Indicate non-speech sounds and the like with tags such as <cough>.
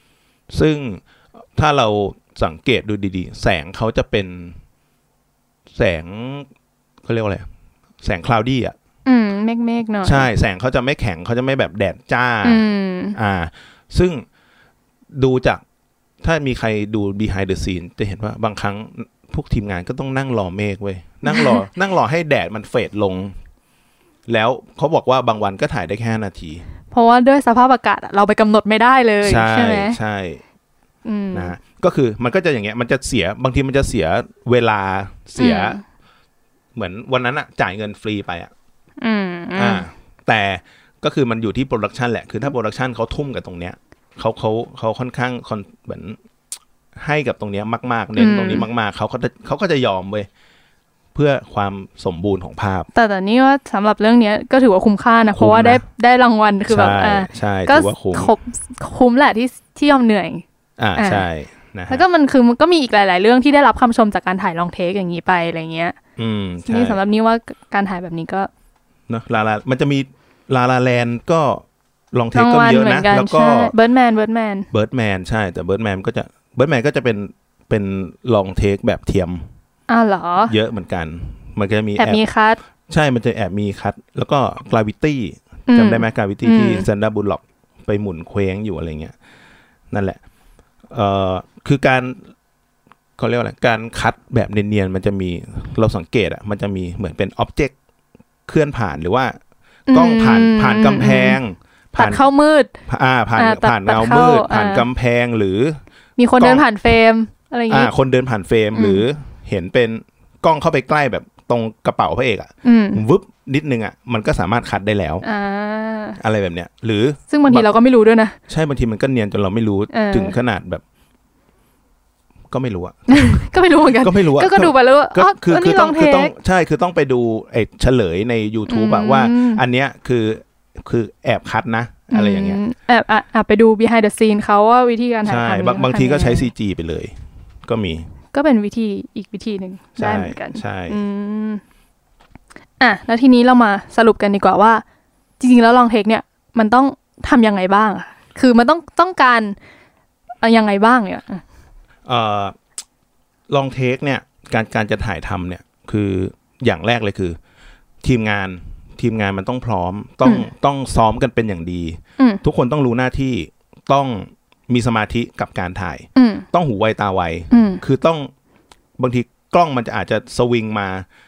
ซึ่งถ้าเราสังเกตดูดีๆ แสงเขาจะเป็นแสงเขาเรียกว่าอะไร แสงคลาวดี้อ่ะ อืมเมฆเมฆๆหน่อย ใช่ แสงเขาจะไม่แข็งเขาจะไม่แบบแดดจ้า อืม อ่า ซึ่งดูจากถ้ามีใครดู behind the scene จะเห็นว่าบางครั้งพวกทีมงานก็ต้องนั่งรอเมฆเว้ย นั่ <laughs> งรอ นั่งรอให้แดดมันเฟดลง แล้วเขาบอกว่าบางวันก็ถ่ายได้แค่5นาที เพราะว่าด้วยสภาพอากาศอะเราไปกำหนดไม่ได้เลย ใช่ ไหม ใช่ อืม นะฮะก็คือมันก็จะอย่างเงี้ย มันจะเสียบางทีมันจะเสียเวลาเสีย อืม เหมือนวันนั้นอะจ่ายเงินฟรีไปอะ อืมอื อ่าม แต่ก็คือมันอยู่ที่โปรดักชันแหละ คือถ้าโปรดักชันเขาทุ่มกับตรงเนี้ยเขาเขาเขาค่อนข้างคอนเหมือน ให้กับตรงเนี้ยมาก ๆ เน้นตรงนี้มาก ๆ เขาก็จะเขาก็จะยอมเว้ยเพื่อความสมบูรณ์ของภาพ แต่แต่นี่ว่าสำหรับเรื่องเนี้ยก็ถือว่าคุ้มค่านะ เพราะว่า คุ้มนะ ได้ได้รางวัลคือแบบ ใช่ อ่า ใช่ ก็ ถือว่าคุ้ม ครบคุ้มแหละที่ที่ยอมเหนื่อย อ่า อ่า ใช่นะฮะ แล้วก็มันคือมันก็มีอีกหลาย ๆ เรื่องที่ได้รับคำชมจากการถ่ายลองเทคอย่างนี้ไปอะไรเงี้ย อืมใช่ นี่สำหรับนี่ว่าการถ่ายแบบนี้ก็ เนอะลาลามันจะมีลาลาแลนก็ลองเทค ราง ก็ วัล เยอะ เหมือ นะ นกัน แล้วก็ ใช่เบิร์ดแมนเบิร์ดแมน เบิร์ดแมนใช่ แต่เบิร์ดแมนก็จะเบิร์ดแมนก็จะเป็นเป็นลองเทคแบบเทียม อ้าวเหรอ เยอะเหมือนกัน มันก็จะมี แอบ แอบ มีคัท ใช่ มันจะแอบมีคัด แล้วก็กราวิตี้ อืม จำได้ไหมกราวิตี้ อืม ที่ซันดาบุลล็อกไปหมุนเคว้งอยู่อะไรเงี้ย นั่นแหละ เอ่อ คือการเขาเรียกว่าอะไร การคัดแบบเนียนๆ มันจะมี เราสังเกตอะมันจะมีเหมือนเป็นอ็อบเจกต์เคลื่อนผ่านหรือว่า กล้องผ่าน ม ผ่านกำแพง ตั ผ่า ด น เข้ามืด อ่าผ่าน อ่าตัด ผ่าน ตัด เงา เข้ามื มืด อ่า ผ่านกำแพงหรือ มีคนเดิ กล้ น อง ผ่านเฟรมอะไรอย่าง อ่า งี้ คนเดินผ่านเฟรม อืม หรือเห็นเป็นกล้องเข้าไปใกล้แบบตรงกระเป๋าพระเอกอะ อืม วึบนิดนึงอะมันก็สามารถคัดได้แล้ว อ่า อะไรแบบเนี้ย หรือ ซึ่งบางทีเราก็ไม่รู้ด้วยนะ ใช่บางทีมันก็เนียนจนเราไม่รู้ เออ ถึงขนาดแบบ ก็ไม่รู้อะ ก็ไม่รู้เหมือนกัน ก็ไม่รู้อะ ก็ก็ดูไปแล้วว่า ก็ อ๋อ คือ เออ คือ นี่ล ต้อ อง งเท คือต้อง ค ใช่คือต้องไปดูไอ้เฉลยใน YouTube อะ อืม ว่า อันเนี้ยคือคือแอบคัดนะ อะไรอย่างเงี้ย มแอบอ่ะอ่ะไปดู behind the scene เขาว่าวิธีการถ่าย ใช่ ทำ บางบางทีก็ใช้ ทำยังไง CG ไปเลย ก็มี ก็เป็นวิธีอีกวิธีหนึ่งได้ ใช่ เหมือนกัน ใช่ อืมอ่ะแล้วทีนี้เรามาสรุปกันดีกว่าว่า จริงๆแล้วลองเทคเนี่ย มันต้องทำยังไงบ้างอะคือมันต้องต้องการเอ่อยังไงบ้างเนี่ยอ่ะ เอ่อลองเทคเนี่ยการการจะถ่ายทำเนี่ยคืออย่างแรกเลยคือ ทีมงานทีมงานมันต้องพร้อม ต้องต้องซ้อมกันเป็นอย่างดี อืม ทุกคนต้องรู้หน้าที่ต้องมีสมาธิกับการถ่าย อืม ต้องหูไวตาไว อืม คือต้องบางทีกล้องมันจะอาจจะสวิงมา